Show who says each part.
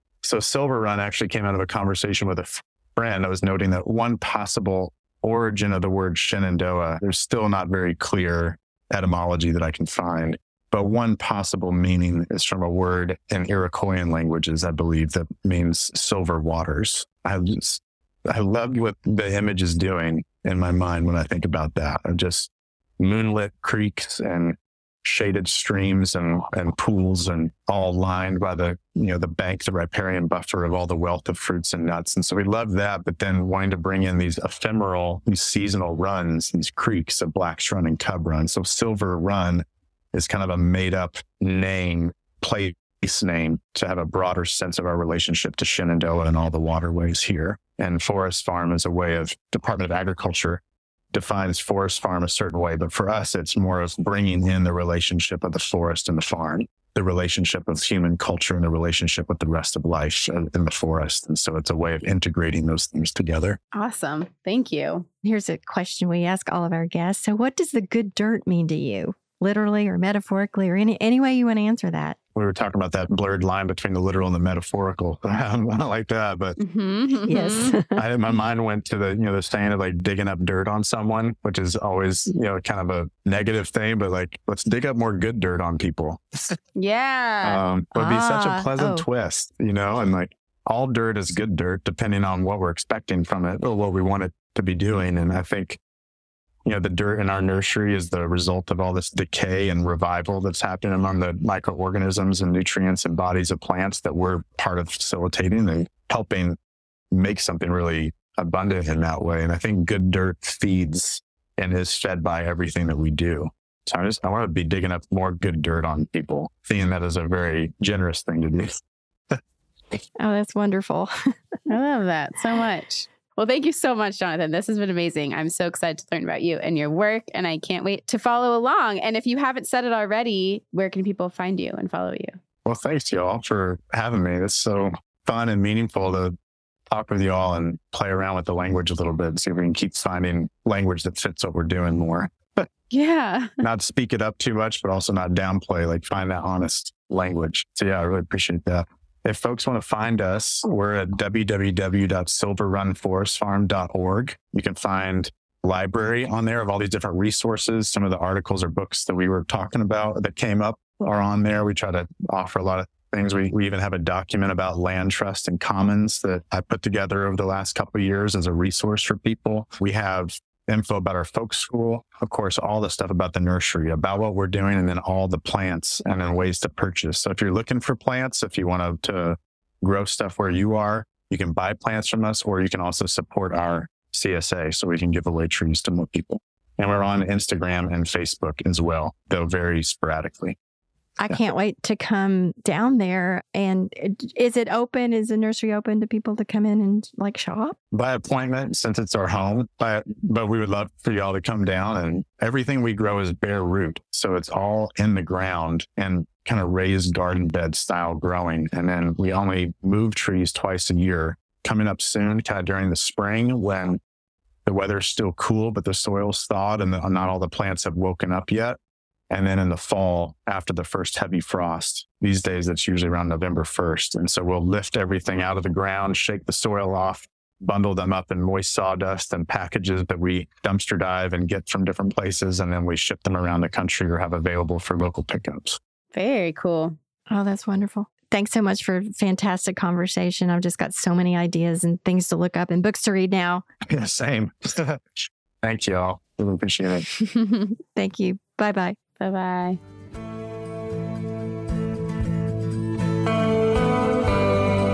Speaker 1: So Silver Run actually came out of a conversation with a friend. I was noting that one possible origin of the word Shenandoah, there's still not very clear etymology that I can find. But one possible meaning is from a word in Iroquoian languages, I believe, that means silver waters. I I love what the image is doing in my mind when I think about that of just moonlit creeks and shaded streams and, and pools and all lined by the, you know, the bank, the riparian buffer of all the wealth of fruits and nuts. And so we love that, but then wanting to bring in these ephemeral, these seasonal runs, these creeks of Black's Run and Cub Run. So Silver Run is kind of a made up name, place name to have a broader sense of our relationship to Shenandoah and all the waterways here. And Forest Farm is a way of Department of Agriculture defines forest farm a certain way, but for us, it's more of bringing in the relationship of the forest and the farm, the relationship of human culture and the relationship with the rest of life in the forest. And so it's a way of integrating those things together.
Speaker 2: Awesome. Thank you.
Speaker 3: Here's a question we ask all of our guests. So, what does the good dirt mean to you? Literally or metaphorically, or any, any way you want to answer that?
Speaker 1: We were talking about that blurred line between the literal and the metaphorical. I don't like that, but
Speaker 2: Mhm,
Speaker 3: Yes.
Speaker 2: mhm.
Speaker 1: I, my mind went to the you know the saying of like digging up dirt on someone, which is always you know kind of a negative thing, but like let's dig up more good dirt on people.
Speaker 2: yeah.
Speaker 1: Um, it would be such
Speaker 3: Ah,
Speaker 1: a pleasant
Speaker 3: oh.
Speaker 1: twist, you know, and like all dirt is good dirt depending on what we're expecting from it or what we want it to be doing. And I think, you know, the dirt in our nursery is the result of all this decay and revival that's happening among the microorganisms and nutrients and bodies of plants that we're part of facilitating and helping make something really abundant in that way. And I think good dirt feeds and is fed by everything that we do. So I just I want to be digging up more good dirt on people, seeing that as a very generous thing to do.
Speaker 3: Oh, that's wonderful.
Speaker 2: I love that so much. Well, thank you so much, Jonathan. This has been amazing. I'm so excited to learn about you and your work, and I can't wait to follow along. And if you haven't said it already, where can people find you and follow you?
Speaker 1: Well, thanks y'all for having me. It's so fun and meaningful to talk with you all and play around with the language a little bit and see if we can keep finding language that fits what we're doing more.
Speaker 2: Yeah.
Speaker 1: not speak it up too much, but also not downplay, like find that honest language. So yeah, I really appreciate that. If folks want to find us, we're at www.silverrunforestfarm.org. You can find library on there of all these different resources. Some of the articles or books that we were talking about that came up are on there. We try to offer a lot of things. We, we even have a document about land trust and commons that I put together over the last couple years as a resource for people. We have info about our folk school, of course, all the stuff about the nursery, about what we're doing, and then all the plants and then ways to purchase. So if you're looking for plants, if you want to, grow stuff where you are, you can buy plants from us, or you can also support our CSA so we can give away trees to more people. And we're on Instagram and Facebook as well, though very sporadically.
Speaker 3: I can't wait to come down there. And uh, is it open? Is the nursery open to people to come in and like shop?
Speaker 1: By appointment, since it's our home, but, mm-hmm. but we would love for y'all to come down and everything we grow is bare root. So it's all in the ground and kind of raised garden bed style growing. And then we only move trees twice a year. Coming up soon, kind of during the spring when the weather's still cool, but the soil's thawed and the, not all the plants have woken up yet. And then in the fall, after the first heavy frost, these days it's usually around November 1st. And so we'll lift everything out of the ground, shake the soil off, bundle them up in moist sawdust and packages that we dumpster dive and get from different places. And then we ship them around the country or have available for local pickups.
Speaker 4: Very cool.
Speaker 3: Oh, that's wonderful. Thanks so much for fantastic conversation. I've just got so many ideas and things to look up and books to read now.
Speaker 1: Yeah, same. Thank you all. Really appreciate
Speaker 3: it. Thank you. Bye bye.
Speaker 4: Bye bye.